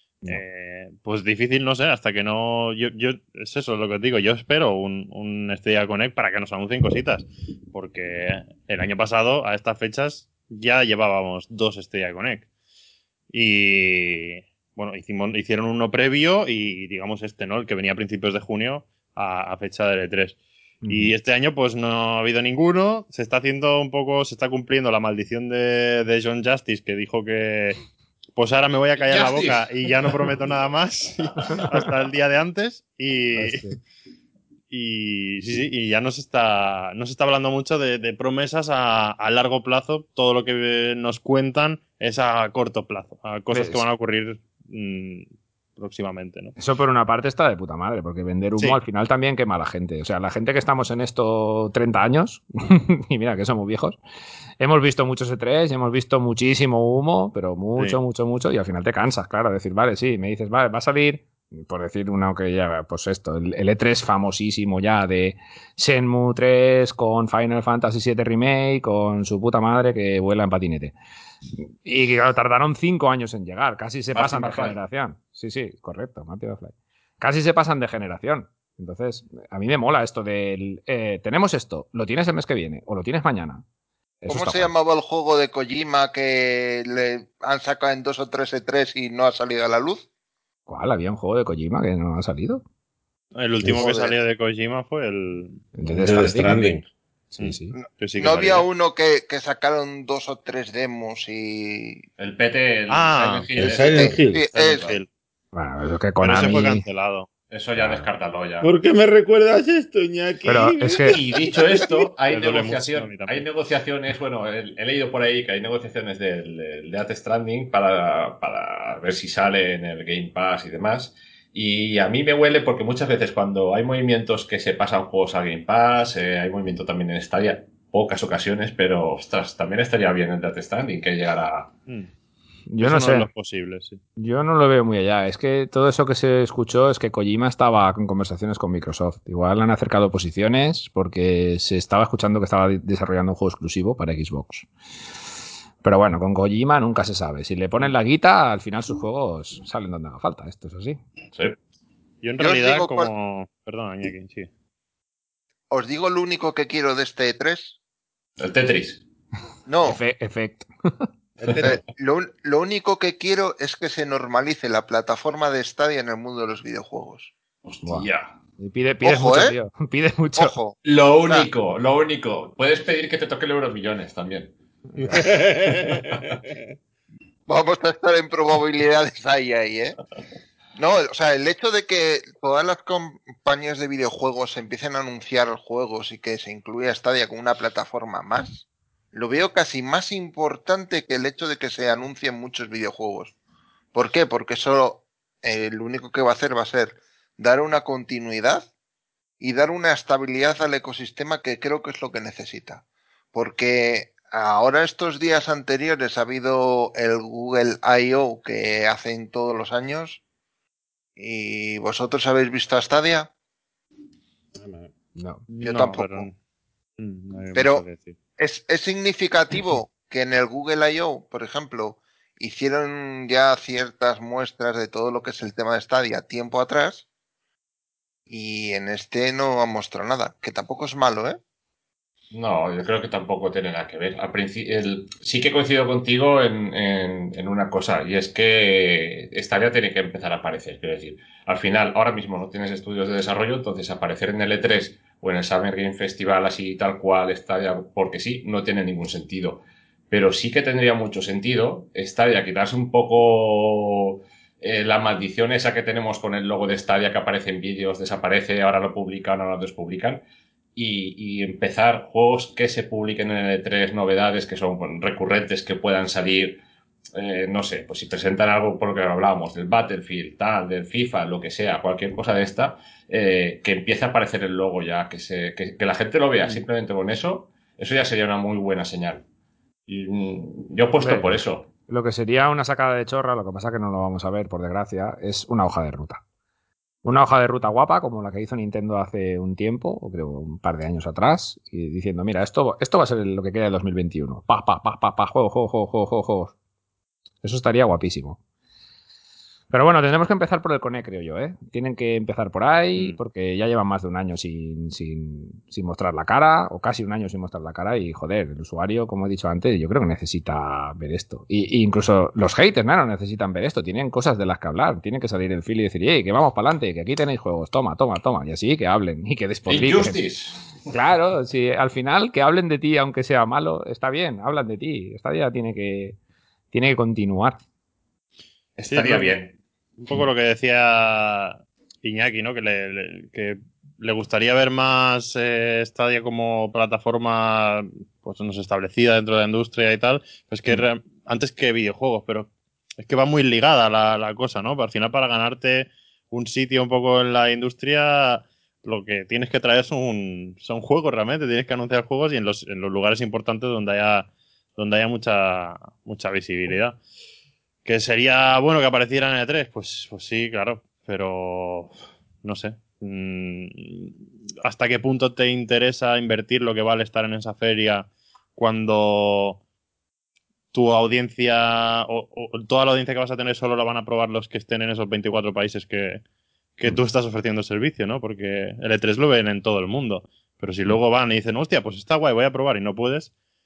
no. eh, pues difícil, no sé, hasta que no. Yo, yo, es eso lo que os digo. Yo espero un, un Stadia Connect para que nos anuncien cositas. Porque el año pasado, a estas fechas, ya llevábamos dos Stadia Connect. Y. Bueno, hicimos, hicieron uno previo y, digamos, este, ¿no? El que venía a principios de junio a, a fecha del E3. Y este año pues no ha habido ninguno. Se está haciendo un poco, se está cumpliendo la maldición de, de John Justice que dijo que pues ahora me voy a callar Justice. la boca y ya no prometo nada más hasta el día de antes. Y, y sí, sí, y ya no se está, no se está hablando mucho de, de promesas a, a, largo plazo. Todo lo que nos cuentan es a corto plazo, a cosas que van a ocurrir mmm, próximamente, ¿no? Eso por una parte está de puta madre, porque vender humo sí. al final también quema a la gente. O sea, la gente que estamos en esto 30 años, y mira que somos viejos, hemos visto muchos E3, hemos visto muchísimo humo, pero mucho, sí. mucho, mucho, y al final te cansas, claro, decir, vale, sí, me dices, vale, va a salir, por decir una que ya, pues esto, el, el E3 famosísimo ya de Shenmue 3 con Final Fantasy VII Remake, con su puta madre que vuela en patinete. Y claro, tardaron cinco años en llegar, casi se pasan de generación. Sí, sí, correcto, Marty McFly. Casi se pasan de generación. Entonces, a mí me mola esto del. Eh, tenemos esto, lo tienes el mes que viene o lo tienes mañana. Eso ¿Cómo se mal. llamaba el juego de Kojima que le han sacado en dos o tres E3 y no ha salido a la luz? ¿Cuál? ¿Había un juego de Kojima que no ha salido? El último que salió de Kojima fue el. El de Death Stranding. Sí, sí. Que sí que no había uno que, que sacaron dos o tres demos y. El PT, el Ah, Silent Hill, el ese. Silent Hill. Sí, Silent ese. Hill. Bueno, eso que Pero ese fue Konami... cancelado. Eso ya descártalo ya. ¿Por qué me recuerdas esto, Iñaki? Pero es que... Y dicho esto, hay, negociación- hay negociaciones, bueno, he, he leído por ahí que hay negociaciones del, del Death Stranding para, para ver si sale en el Game Pass y demás. Y a mí me huele porque muchas veces cuando hay movimientos que se pasan juegos a Game Pass, eh, hay movimiento también en Stadia, pocas ocasiones, pero ostras, también estaría bien el Death Stranding que llegara. Mm. Yo Eso no sé. posibles, sí. Yo no lo veo muy allá. Es que todo eso que se escuchó es que Kojima estaba con conversaciones con Microsoft. Igual han acercado posiciones porque se estaba escuchando que estaba desarrollando un juego exclusivo para Xbox. Pero bueno, con Kojima nunca se sabe. Si le ponen la guita, al final sus juegos salen donde haga falta. Esto es así. Sí. Yo en Yo realidad digo como... Perdón, sí. Os digo lo único que quiero de este E3. El Tetris. No, Efe- Effect. eh, lo, lo único que quiero es que se normalice la plataforma de Stadia en el mundo de los videojuegos. Hostia. Y pide, pides Ojo, mucho, ¿eh? tío. Pides mucho. Ojo, Lo único, lo único. Puedes pedir que te toque el Euromillones también. vamos a estar en probabilidades ahí, ahí, ¿eh? No, o sea, el hecho de que todas las compañías de videojuegos empiecen a anunciar juegos y que se incluya Stadia como una plataforma más, lo veo casi más importante que el hecho de que se anuncien muchos videojuegos. ¿Por qué? Porque solo eh, lo único que va a hacer va a ser dar una continuidad y dar una estabilidad al ecosistema que creo que es lo que necesita. Porque ahora estos días anteriores ha habido el Google I.O. que hacen todos los años. ¿Y vosotros habéis visto a Stadia? No. Yo No, tampoco. Pero, Mm, no Pero-. Es, es significativo que en el Google I.O., por ejemplo, hicieron ya ciertas muestras de todo lo que es el tema de Stadia tiempo atrás. Y en este no han mostrado nada, que tampoco es malo, ¿eh? No, yo creo que tampoco tiene nada que ver. Al el- sí que coincido contigo en, en- en una cosa, y es que Stadia tiene que empezar a aparecer. Quiero decir, al final, ahora mismo no tienes estudios de desarrollo, entonces aparecer en el E3 o en el Summer Game Festival así tal cual Stadia, porque sí, no tiene ningún sentido. Pero sí que tendría mucho sentido Stadia quitarse un poco eh, la maldición esa que tenemos con el logo de Stadia que aparece en vídeos, desaparece, ahora lo publican, ahora lo despublican y, y empezar juegos que se publiquen en el E3, novedades que son bueno, recurrentes, que puedan salir, eh, no sé, pues si presentan algo por lo que hablábamos, del Battlefield, tal, del FIFA, lo que sea, cualquier cosa de esta, eh, que empiece a aparecer el logo ya, que, se, que, que la gente lo vea simplemente con eso, eso ya sería una muy buena señal. Y mm, yo apuesto por eso. Lo que sería una sacada de chorra, lo que pasa que no lo vamos a ver, por desgracia, es una hoja de ruta. Una hoja de ruta guapa, como la que hizo Nintendo hace un tiempo, o creo un par de años atrás, y diciendo, mira, esto, esto va a ser lo que queda de 2021. Pa, pa, pa, pa, pa, juego, juego, juego, juego, juego. Eso estaría guapísimo. Pero bueno, tendremos que empezar por el Cone, creo yo, ¿eh? Tienen que empezar por ahí, Mm. porque ya llevan más de un año sin, sin, sin mostrar la cara, o casi un año sin mostrar la cara, y joder, el usuario, como he dicho antes, yo creo que necesita ver esto. Y, y incluso los haters, no, necesitan ver esto, tienen cosas de las que hablar, tienen que salir el fil y decir, hey, que vamos para adelante, que aquí tenéis juegos, toma, toma, toma, y así que hablen y que despotriquen. Injustice. Claro, si al final que hablen de ti, aunque sea malo, está bien, hablan de ti. Esta día tiene que, tiene que continuar. Estaría bien. Un poco lo que decía Iñaki, ¿no? Que le, le- que le gustaría ver más eh, Stadia como plataforma pues no sé, establecida dentro de la industria y tal. Pues que re- antes que videojuegos, pero es que va muy ligada la, la cosa, ¿no? Al final, para ganarte un sitio un poco en la industria, lo que tienes que traer son, son juegos realmente. Tienes que anunciar juegos y en los, en los lugares importantes donde haya, donde haya mucha, mucha visibilidad. ¿Que sería bueno que apareciera en E3? Pues, pues sí, claro. Pero no sé. Mm, ¿Hasta qué punto te interesa invertir lo que vale estar en esa feria cuando tu audiencia o, o toda la audiencia que vas a tener solo la van a probar los que estén en esos 24 países que, que tú estás ofreciendo el servicio, ¿no? Porque el E3 lo ven en todo el mundo. Pero si luego van y dicen, hostia, pues está guay, voy a probar y no puedes,